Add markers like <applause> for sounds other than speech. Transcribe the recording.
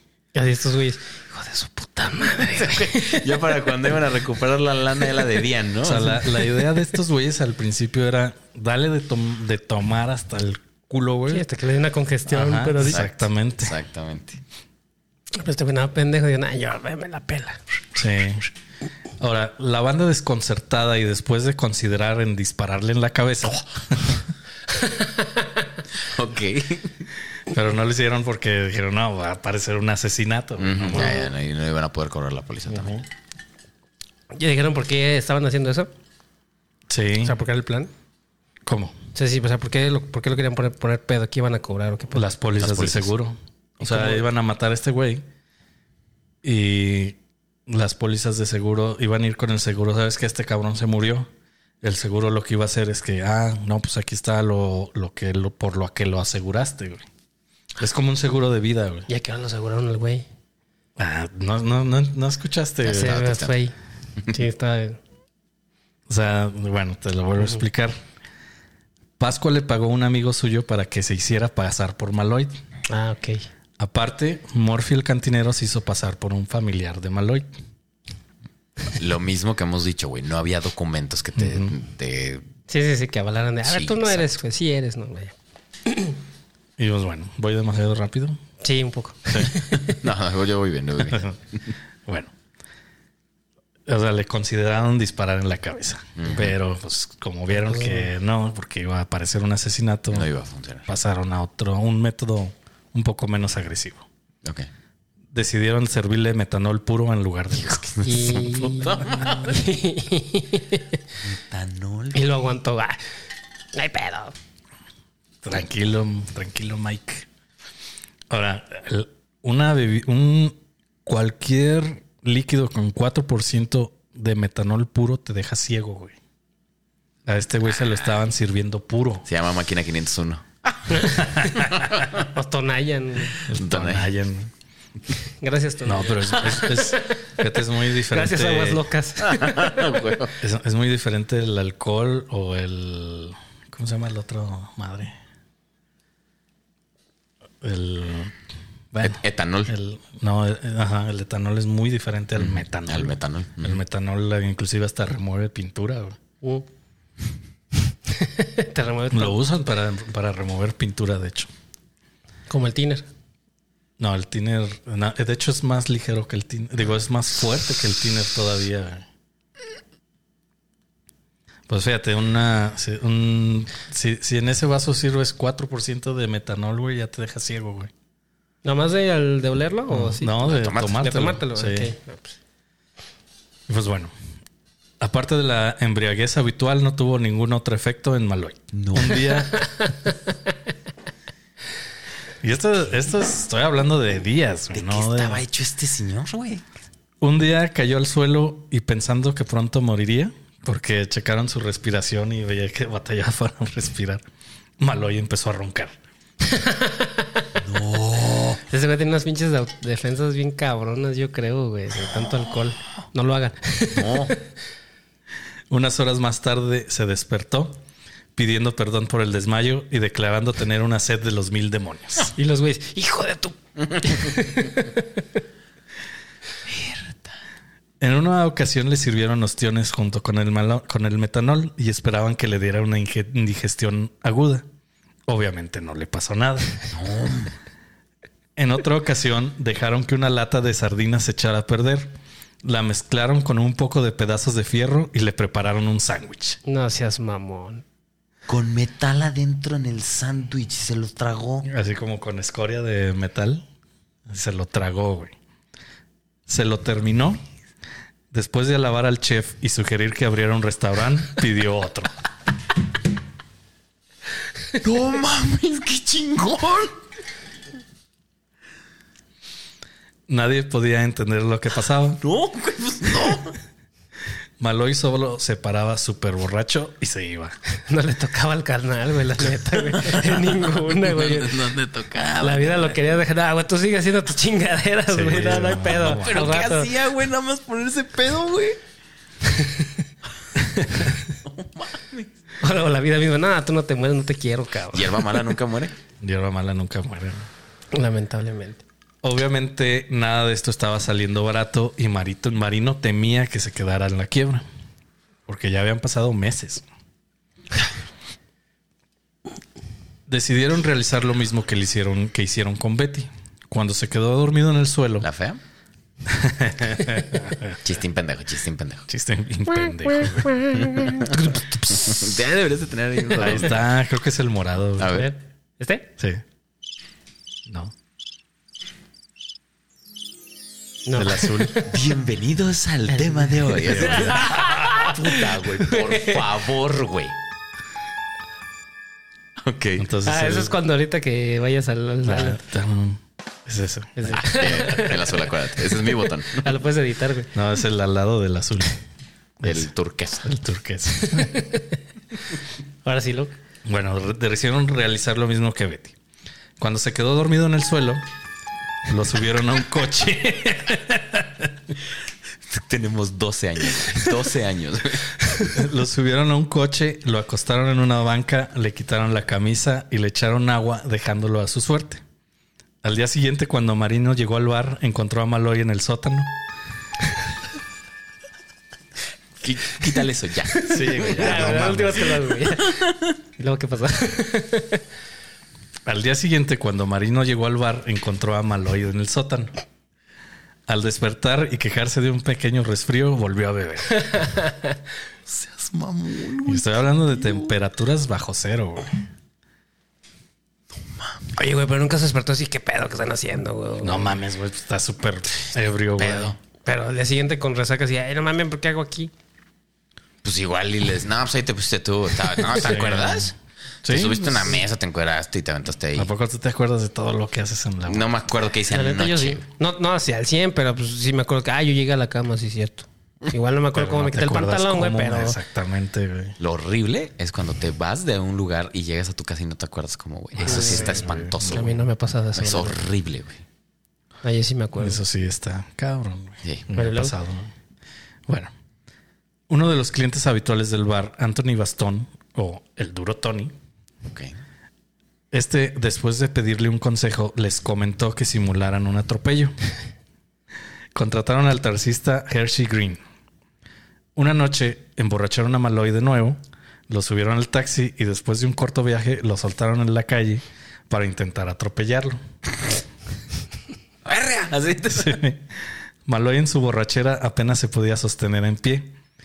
Así estos güeyes. Hijo de su puta madre. Ya para cuando iban a recuperar la lana era de día, ¿no? O sea, la, la idea de estos güeyes al principio era dale de, tom- de tomar hasta el culo, güey. Sí, hasta que le dio una congestión. Ajá, pero dice, exactamente. Exactamente. pero este güey nada pendejo. Digo, nah, yo me la pela. Sí. Ahora, la banda desconcertada y después de considerar en dispararle en la cabeza, <laughs> Ok. pero no lo hicieron porque dijeron, no, va a parecer un asesinato. güey". Ujú, ya, ya, no, y no iban a poder cobrar la póliza también. Ya dijeron por qué estaban haciendo eso. Sí. O sea, por qué era el plan. ¿Cómo? O sea, sí, o sea, ¿por qué lo, por qué lo querían poner, poner pedo? ¿Qué iban a cobrar o qué pedo? Las pólizas, Las pólizas. de seguro. O ¿Y sea, cómo? iban a matar a este güey y las pólizas de seguro iban a ir con el seguro. Sabes que este cabrón se murió. El seguro lo que iba a hacer es que, ah, no, pues aquí está lo, lo que lo, por lo que lo aseguraste, güey. Es como un seguro de vida, güey. Ya que ahora lo aseguraron al güey. Ah, no, no, no, no escuchaste. Ya se no, ve te- fue ahí. Sí, está. O sea, bueno, te lo vuelvo a explicar. Pascua le pagó a un amigo suyo para que se hiciera pasar por Maloid. Ah, ok. Aparte, Morphy el cantinero se hizo pasar por un familiar de Maloid. Lo mismo que hemos dicho, güey. No había documentos que te, te- Sí, sí, sí, que avalaran de. A ver, Sí, tú no eres, güey. Sí eres, no, güey. Y pues bueno, voy demasiado rápido. Sí, un <laughs> poco. No, <laughs> yo voy bien, yo voy bien. Bueno. O sea, le consideraron disparar en la cabeza. Pero pues como vieron que no, porque iba a parecer un asesinato, No iba a funcionar. pasaron a otro, un método un poco menos agresivo. Ok. decidieron servirle metanol puro en lugar de whisky. <laughs> Y... Metanol. <laughs> y lo aguantó. va. No hay pedo. Tranquilo, tranquilo, Mike. Ahora, el- una bebi- un cualquier líquido con 4% de metanol puro te deja ciego, güey. A este güey se lo estaban sirviendo puro. Se llama Máquina 501. Los Tonayan. Tonayan, güey. Gracias, No, Tonayan. pero es, es- es- fíjate, es muy diferente. Ah. Gracias, Aguas Locas. Huevo. Es, es muy diferente el alcohol o el. ¿Cómo se llama el otro madre? El. Bueno, Etanol. el- no, eh, ajá, el etanol es muy diferente al metanol. Al metanol. Mm. El metanol eh, inclusive hasta remueve pintura. güey. <laughs> Uh. <laughs> Te remueve todo. Lo usan para, para remover pintura, de hecho. Como el tiner. No, el tiner, na- eh, de hecho es más ligero que el tiner. Digo, es más fuerte que el tiner todavía. Pues fíjate, una, si, un- si, si en ese vaso sirves 4% de metanol, güey, ya te deja ciego, güey. ¿Nomás de, al- de olerlo o Oh, sí? no, de tomarte- tomártelo. De tomártelo. Sí. ok. No, pues, Pues bueno, aparte de la embriaguez habitual, no tuvo ningún otro efecto en Maloy. No. Un <laughs> día... y esto, esto estoy hablando de días, güey, ¿De no qué de- estaba hecho este señor, güey? Un día cayó al suelo y pensando que pronto moriría, porque checaron su respiración y veía que batallaba para <laughs> respirar, Maloy empezó a roncar. Ese güey tiene unas pinches de au- defensas bien cabronas, yo creo, güey. De tanto alcohol. No lo hagan. <laughs> No. Unas horas más tarde se despertó, pidiendo perdón por el desmayo y declarando tener una sed de los mil demonios. y los güeyes, hijo de tu. En una ocasión le sirvieron ostiones junto con el, malo- con el metanol y esperaban que le diera una inge- indigestión aguda. Obviamente no le pasó nada. En otra ocasión dejaron que una lata de sardinas se echara a perder. La mezclaron con un poco de pedazos de fierro y le prepararon un sándwich. No seas mamón. Con metal adentro en el sándwich. Se lo tragó. Así como con escoria de metal. Se lo tragó, güey. Se lo terminó. Después de alabar al chef y sugerir que abriera un restaurante, <laughs> pidió otro. No mames, qué chingón. Nadie podía entender lo que pasaba. No, güey, pues no. Maloy solo se paraba súper borracho y se iba. No le tocaba al carnal, güey, la neta, güey. <laughs> En ninguna, güey. No, no te tocaba. La vida lo quería dejar. Ah, güey, tú sigue haciendo tus chingaderas, Sí, güey. No, no hay no, pedo. no, Pero Al ¿qué rato. hacía, güey? Nada más ponerse pedo, güey. O la vida misma. Nada, tú no te mueres, no te quiero, cabrón. Hierba mala nunca muere. Hierba mala nunca muere. ¿no? Lamentablemente. Obviamente nada de esto estaba saliendo barato y Marito, Marino temía que se quedara en la quiebra, porque ya habían pasado meses. Decidieron realizar lo mismo que, le hicieron, que hicieron con Betty. Cuando se quedó dormido en el suelo, ¿La fea? chistín pendejo, chistín pendejo. <laughs> chiste bien pendejo, güey. Pues Ya deberías de tener ahí un Ahí rollo. está, creo que es el morado. güey. A ver. ¿Este? Sí. No, No. <laughs> Ah, el azul. Bienvenidos al tema de hoy. <laughs> Puta, güey, por favor, güey. Ok. <laughs> Entonces, Ah, el- eso es cuando ahorita que vayas al. al- Ah, al- tam, es eso. es el- El azul, acuérdate. Ese es mi <laughs> botón. ah, lo puedes editar, güey. No, es el al lado del azul. Es El turquesa. el turquesa. Ahora sí, loco. Bueno, re- decidieron realizar lo mismo que Betty. Cuando se quedó dormido en el suelo, lo subieron a un coche. <laughs> Tenemos 12 años. 12 años. lo subieron a un coche, lo acostaron en una banca, le quitaron la camisa y le echaron agua, dejándolo a su suerte. Al día siguiente, cuando Marino llegó al bar, encontró a Maloy en el sótano. Qui- Quítale eso ya. Sí, <laughs> Ah, la última vez que lo hago, güey. <laughs> ¿Y luego qué pasó? Al día siguiente, cuando Marino llegó al bar, encontró a Maloy en el sótano. Al despertar y quejarse de un pequeño resfrío, volvió a beber. Seas mamón, Y estoy hablando de temperaturas bajo cero. güey. Oye, güey, pero nunca se despertó así. ¿Qué pedo que están haciendo, güey? No mames, güey. Está súper ebrio, güey. Pedo. Pero al día siguiente con resaca así, ay, no mames, ¿por qué hago aquí? Pues igual y les, no, pues ahí te pusiste tú. Estaba- No, ¿te Sí. acuerdas? Sí, te subiste pues- a una mesa, te encueraste y te aventaste ahí. Tampoco tú te acuerdas de todo lo que haces en la No me acuerdo qué hice La neta, yo sí. anoche. No, no, hacia al 100, pero pues sí me acuerdo que, ah, yo llegué a la cama, sí, cierto. Igual no me acuerdo Pero cómo no me te quité el acuerdas pantalón, güey, cómo, pero. Exactamente, güey. Lo horrible es cuando te vas de un lugar y llegas a tu casa y no te acuerdas cómo, güey. Eso sí está espantoso. A mí güey. no me ha pasado eso. Es la neta. horrible, güey. Ahí sí me acuerdo. Eso sí está cabrón, güey. Sí. Me Pero ha luego- pasado. Bueno, uno de los clientes habituales del bar, Anthony Bastón o el duro Tony, Ok. este después de pedirle un consejo les comentó que simularan un atropello. Contrataron al taxista Hershey Green. Una noche emborracharon a Maloy de nuevo, lo subieron al taxi y después de un corto viaje lo soltaron en la calle para intentar atropellarlo. Así te- Sí. Maloy en su borrachera apenas se podía sostener en pie.